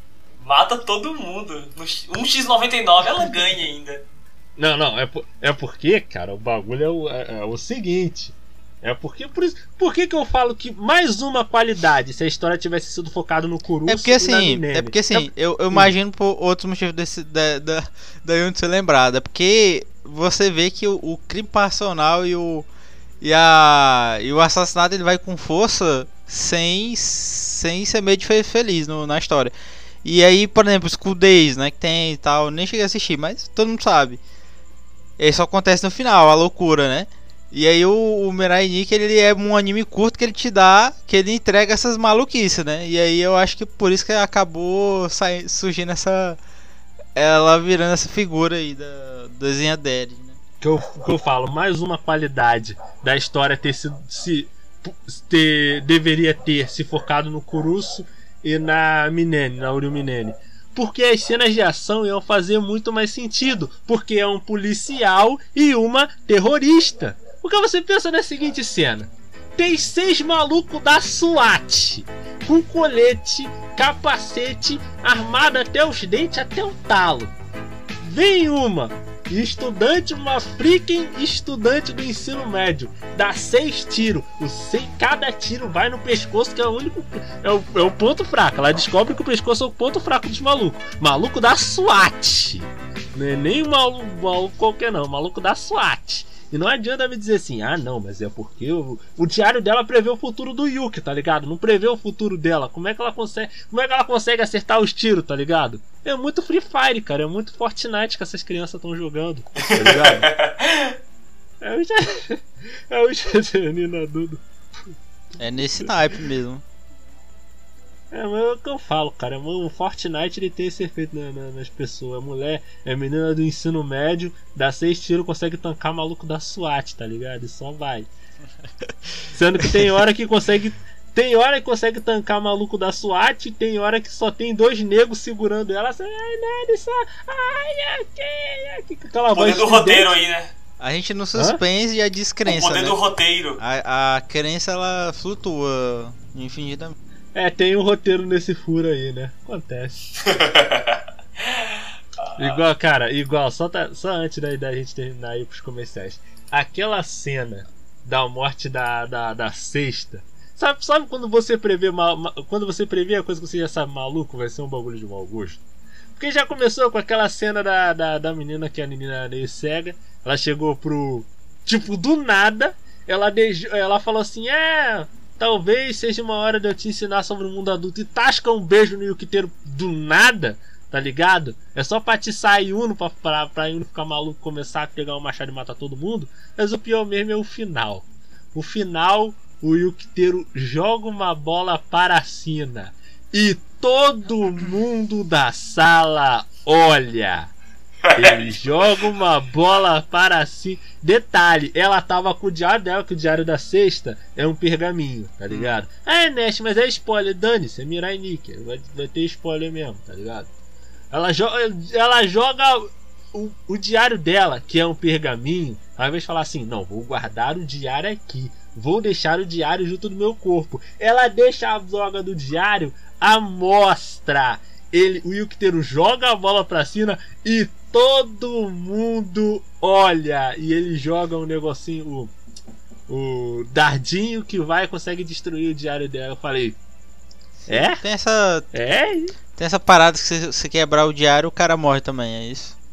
Mata todo mundo. No X- 1x99 ela ganha ainda. Não, não, é, por- é porque, cara, o bagulho é o, é, é o seguinte. É porque, por isso, por que, que eu falo que mais uma qualidade se a história tivesse sido focada no Kurusu É porque assim, é porque assim, eu, eu imagino por outros motivos desse, da, da, da ser lembrada. Porque você vê que o, o crime passional e o. E, a, e o assassinato ele vai com força sem, sem ser meio de fe- feliz no, na história. E aí, por exemplo, os Days, né, que tem e tal, nem cheguei a assistir, mas todo mundo sabe. Isso acontece no final, a loucura, né? E aí o, o Mirai Nikki, ele é um anime curto que ele te dá, que ele entrega essas maluquices, né? E aí eu acho que por isso que acabou surgindo essa... Ela virando essa figura aí da desenha Dead, né? que eu, que eu falo, mais uma qualidade da história ter sido. Se, ter, deveria ter se focado no Kurusu e na Minene, na Uriu Minene. Porque as cenas de ação iam fazer muito mais sentido. Porque é um policial e uma terrorista. Porque você pensa na seguinte cena: tem seis malucos da SWAT com colete, capacete, armado até os dentes, até o talo. Vem uma estudante, uma freaking estudante do ensino médio, dá seis tiros. O seis, cada tiro vai no pescoço, que é o único. É o, é o ponto fraco. Ela descobre que o pescoço é o ponto fraco dos malucos. Maluco da SWAT. Não é nem maluco, maluco qualquer, não. Maluco da SWAT. E não adianta me dizer assim, ah não, mas é porque o, o diário dela prevê o futuro do Yuki, tá ligado? Não prevê o futuro dela. Como é que ela consegue. Como é que ela consegue acertar os tiros, tá ligado? É muito Free Fire, cara. É muito Fortnite que essas crianças estão jogando, tá ligado? é o É o Janina Dudo. É nesse naipe mesmo. É, mas é o que eu falo, cara. O Fortnite ele tem esse efeito na- na- nas pessoas. A mulher é menina do ensino médio, dá seis tiros, consegue tancar maluco da SWAT, tá ligado? E só vai. Sendo que tem hora que consegue. Tem hora que consegue tancar maluco da SWAT, tem hora que só tem dois negros segurando ela. Assim, ai, nada, só. Ai, aqui, aqui. Aquela O poder voz do roteiro aí, né? A gente no suspense e a O descrença, poder né? do roteiro. A, a crença ela flutua infinitamente. É, tem um roteiro nesse furo aí, né? Acontece. Igual, cara, igual, só, tá, só antes da, da gente terminar aí pros comerciais. Aquela cena da morte da, da, da sexta. Sabe, sabe quando você prevê ma- ma- quando você prevê a coisa que você já sabe maluco, vai ser um bagulho de mau gosto? Porque já começou com aquela cena da, da, da menina que a menina meio cega. Ela chegou pro. Tipo, do nada, ela, dej- ela falou assim: É, talvez seja uma hora de eu te ensinar sobre o mundo adulto. E tasca um beijo no Yukiteiro do nada, tá ligado? É só pra atiçar Yuno, pra, pra, pra Yuno ficar maluco, começar a pegar o machado e matar todo mundo. Mas o pior mesmo é o final. O final, o Yukiteiro joga uma bola para a Sina. E todo mundo da sala olha. Ele joga uma bola para si. Detalhe, ela tava com o diário dela, que o diário da sexta é um pergaminho, tá ligado? Ah, é Nest, mas é spoiler, dane-se, é Mirai Nikki. Vai, vai ter spoiler mesmo, tá ligado? Ela, jo ela joga o, o diário dela, que é um pergaminho, ao invés de falar assim, não, vou guardar o diário aqui. Vou deixar o diário junto do meu corpo. Ela deixa a droga do diário à mostra. Ele, o Yukiteru joga a bola pra cima e todo mundo olha. E ele joga um negocinho, o, o dardinho que vai e consegue destruir o diário dela. Eu falei, é? Tem essa, É? tem essa parada que se você quebrar o diário, o cara morre também, é isso?